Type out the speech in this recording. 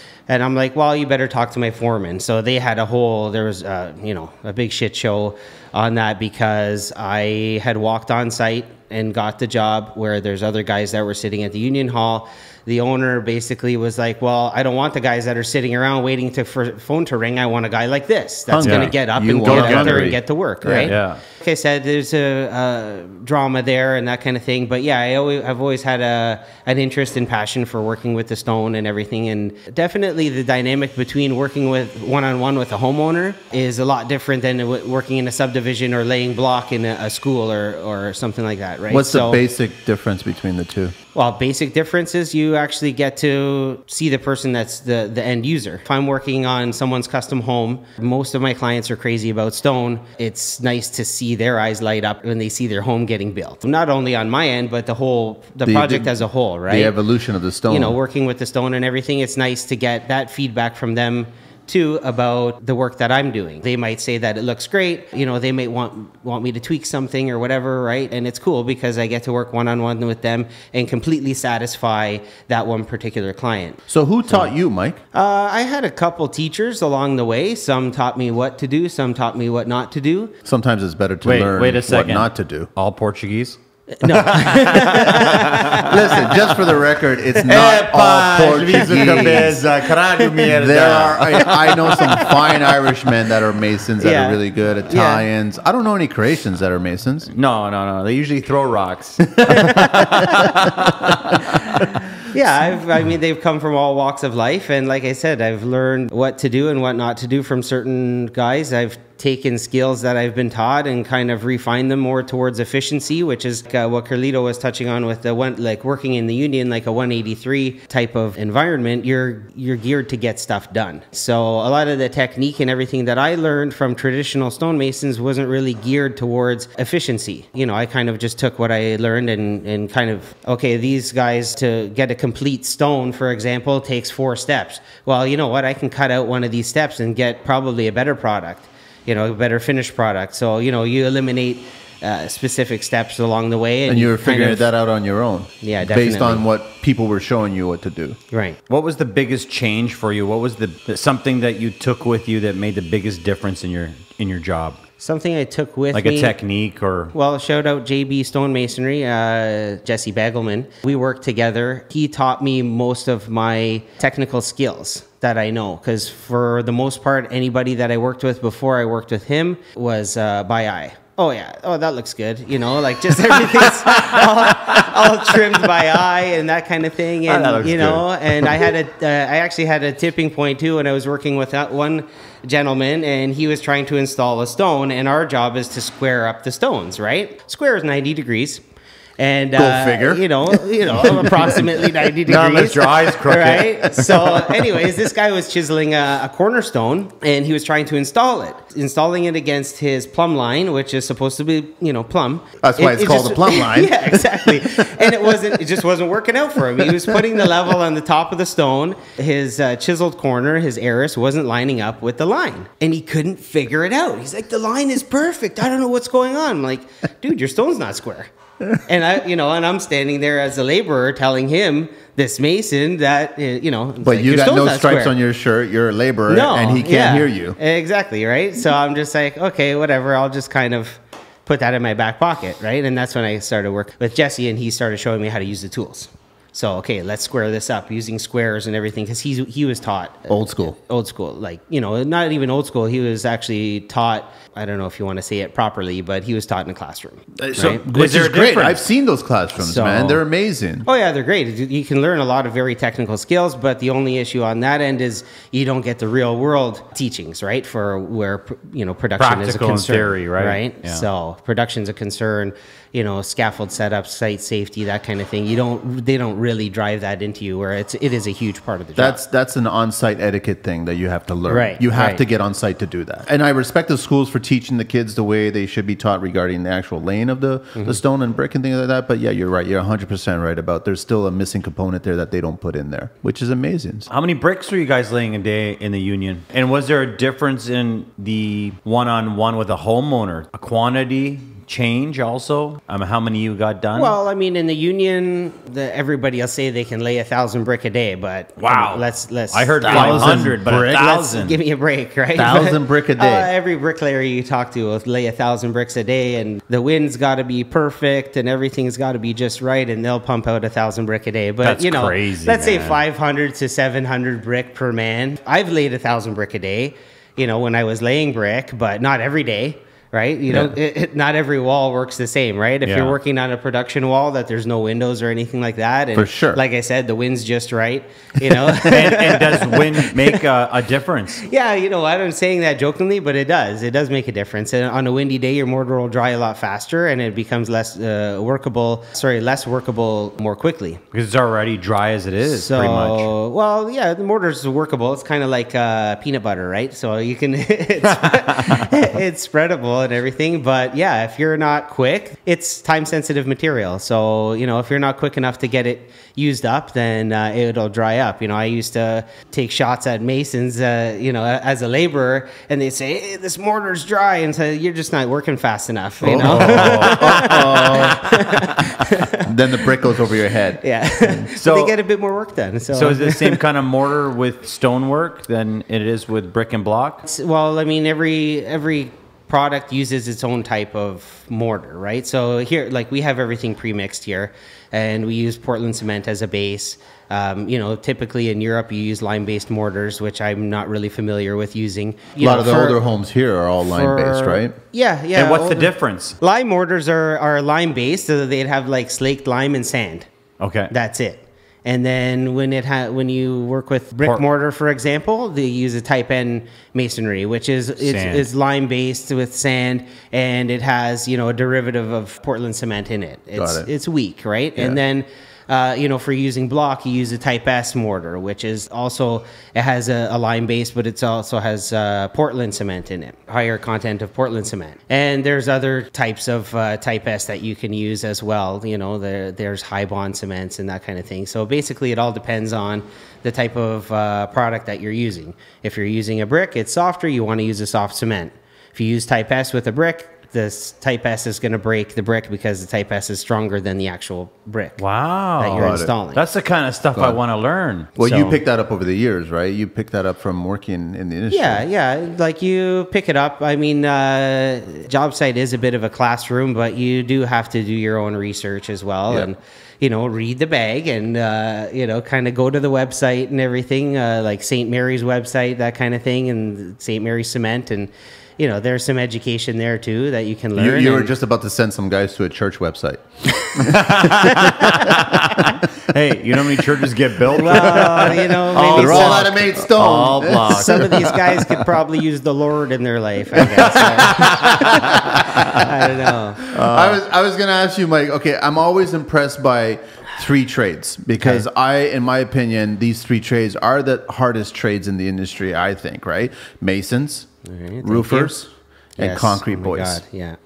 and i'm like well you better talk to my foreman. So they had a whole there was uh, you know a big shit show on that because i had walked on site and got the job where there's other guys that were sitting at the union hall. The owner basically was like well i don't want the guys that are sitting around waiting to for phone to ring. I want a guy like this that's going to get up You and get out there and get to work Yeah. right? Yeah. Like I said, there's a, uh drama there and that kind of thing. But yeah, I always, I've always had a an interest and passion for working with the stone and everything. And definitely the dynamic between working with one on one with a homeowner is a lot different than working in a subdivision or laying block in a, a school or, or something like that, right? What's So- the basic difference between the two? well, basic difference is you actually get to see the person that's the, the end user. If I'm working on someone's custom home, most of my clients are crazy about stone. It's nice to see their eyes light up when they see their home getting built. Not only on my end, but the whole the, The- project the- as a whole, right? The evolution of the stone. you know, working with the stone and everything, it's nice to get that feedback from them too about the work that I'm doing. They might say that it looks great. You know, they may want want me to tweak something or whatever, right? And it's cool because I get to work one on one with them and completely satisfy that one particular client. So who taught you, Mike? Uh, I had a couple teachers along the way. Some taught me what to do. Some taught me what not to do. Sometimes it's better to Wait, learn wait a what second. not to do. All Portuguese? No, Listen, just for the record, it's not all Portuguese. There are, I, I know some fine Irishmen that are Masons that Yeah. are really good. Italians. I don't know any Croatians that are Masons. No, no, no. They usually throw rocks. yeah, I've, I mean, they've come from all walks of life, and like I said, I've learned what to do and what not to do from certain guys. I've taken skills that I've been taught and kind of refined them more towards efficiency, which is uh, what Carlito was touching on with the one, like working in the union, like a 183 type of environment. You're you're geared to get stuff done. So a lot of the technique and everything that I learned from traditional stonemasons wasn't really geared towards efficiency. You know, I kind of just took what I learned and and kind of okay, these guys to get a complete stone, for example, takes four steps. Well, you know what? I can cut out one of these steps and get probably a better product you know, a better finished product. So, you know, you eliminate uh, specific steps along the way. And you were kind figuring of- that out on your own. Yeah, definitely. Based on what people were showing you what to do. Right. What was the biggest change for you? What was the something that you took with you that made the biggest difference in your in your job? Something I took with Like me. a technique or Well, shout out JB Stonemasonry, uh, Jesse Bagelman. We worked together. He taught me most of my technical skills that I know because for the most part, anybody that I worked with before I worked with him was uh, by eye. Oh yeah, oh that looks good. You know, like just everything's all, all trimmed by eye and that kind of thing. And that looks you know, and I had a, uh, I actually had a tipping point too when I was working with that one gentleman, and he was trying to install a stone, and our job is to square up the stones, right? Square is ninety degrees. And Go uh, figure. you know, you know, approximately ninety degrees. Not eyes crooked. right? So, anyways, this guy was chiseling a, a cornerstone, and he was trying to install it, installing it against his plumb line, which is supposed to be, you know, plumb. That's why It- it's it called just- a plumb line. yeah, exactly. and it wasn't. It just wasn't working out for him. He was putting the level on the top of the stone. His uh, chiseled corner, his arris, wasn't lining up with the line, and he couldn't figure it out. He's like, "The line is perfect. I don't know what's going on." I'm like, "Dude, your stone's not square." And I, you know, and I'm standing there as a laborer telling him, this mason, that uh, you know. But like, you got no stripes square." on your shirt. You're a laborer, no, and he can't yeah, hear you. Exactly, right? So I'm just like, okay, whatever. I'll just kind of put that in my back pocket, right? And that's when I started work with Jesse, and he started showing me how to use the tools. So okay, let's square this up using squares and everything because he's he was taught uh, Old school. old school, like you know, not even old school. He was actually taught. I don't know if you want to say it properly, but he was taught in a classroom. Uh, so- right? Which there is a great. difference? I've seen those classrooms, So- man. They're amazing. Oh yeah, they're great. You- You can learn a lot of very technical skills, but the only issue on that end is you don't get the real world teachings, right? For where you know production is a Practical and concern, theory, right? Right. Yeah. So production's a concern. You know, scaffold setup, site safety, that kind of thing. You don't. They don't really drive that into you, where it's it is a huge part of the job. That's that's an on-site etiquette thing that you have to learn. Right, You have right. to get on site to do that. And I respect the schools for teaching the kids the way they should be taught regarding the actual laying of the, Mm-hmm. the stone and brick and things like that. But yeah, you're right. You're 100% right about there's still a missing component there that they don't put in there, which is amazing. How many bricks were you guys laying a day in the union? And was there a difference in the one-on-one with a homeowner? A quantity change also? Um, how many you got done? Well, I mean, in the union, the, everybody will say they can lay a thousand brick a day, but Wow. let's let's. I heard Thousand 500, but a thousand. give me a break, right? Thousand brick a day. Uh, every bricklayer you talk to will lay a thousand bricks a day, and the wind's got to be perfect, and everything's got to be just right, and they'll pump out a thousand brick a day. But That's you know, crazy, let's say five hundred to seven hundred brick per man. I've laid a thousand brick a day. You know, when I was laying brick, but not every day. Right, you know, it, it- not every wall works the same, right? If Yeah. you're working on a production wall that there's no windows or anything like that, and For sure. like I said, the wind's just right, you know. and, and does wind make a, a difference? Yeah, you know? I'm saying that jokingly, but it does. It does make a difference. And on a windy day, your mortar will dry a lot faster, and it becomes less uh, workable. Sorry, less workable more quickly. Because it's already dry as it is, So, pretty much. well, yeah, the mortar's workable. It's kind of like uh, peanut butter, right? So you can it's, it's spreadable, and everything. But yeah, if you're not quick, it's time sensitive material. So you know, if you're not quick enough to get it used up, then uh, it'll dry up. You know, I used to take shots at masons, uh, you know, as a laborer, and they say hey, this mortar's dry, and so you're just not working fast enough. You know, then the brick goes over your head. yeah. so they get a bit more work done. So, So is it the same kind of mortar with stonework than it is with brick and block? well, I mean, every every product uses its own type of mortar, right? So here, like we have everything pre-mixed here, and we use Portland cement as a base. Um, you know, typically in Europe, you use lime-based mortars, which I'm not really familiar with using. A lot know, of the for- older homes here are all lime-based, right? Yeah, yeah. and what's the difference? Lime mortars are, are lime based, so they'd have like slaked lime and sand. Okay. That's it. And then when it ha- when you work with brick mortar, for example, they use a Type N masonry, which is it's, is lime based with sand, and it has you know a derivative of Portland cement in it. It's it. it's weak, right? Yeah. And then. Uh, you know, for using block, you use a Type S mortar, which is also it has a, a lime base, but it also has uh, Portland cement in it, higher content of Portland cement. And there's other types of uh, Type S that you can use as well. You know, there, there's high bond cements and that kind of thing. So basically, it all depends on the type of uh, product that you're using. If you're using a brick, it's softer. You want to use a soft cement. If you use Type S with a brick, this Type S is going to break the brick because the Type S is stronger than the actual brick. Wow. That you're Got it. installing. That's the kind of stuff I want to learn. Well, you So- picked that up over the years, right? You picked that up from working in the industry. Yeah, yeah. Like you pick it up. I mean, uh, job site is a bit of a classroom, but you do have to do your own research as well, Yeah. and you know, read the bag and uh, you know, kind of go to the website and everything, uh, like St. Mary's website, that kind of thing, and St. Mary's Cement, and you know, there's some education there too that you can learn. you were just about to send some guys to a church website. hey, you know how many churches get built? well, you know, All maybe They're all out of made stone. All block. some of these guys could probably use the Lord in their life. I guess. I don't know. I was I was gonna ask you, Mike. Okay, I'm always impressed by three trades because Okay. I, in my opinion, these three trades are the hardest trades in the industry. I think, right? Masons, right, thank roofers, and Yes. concrete Oh boys. God, yeah.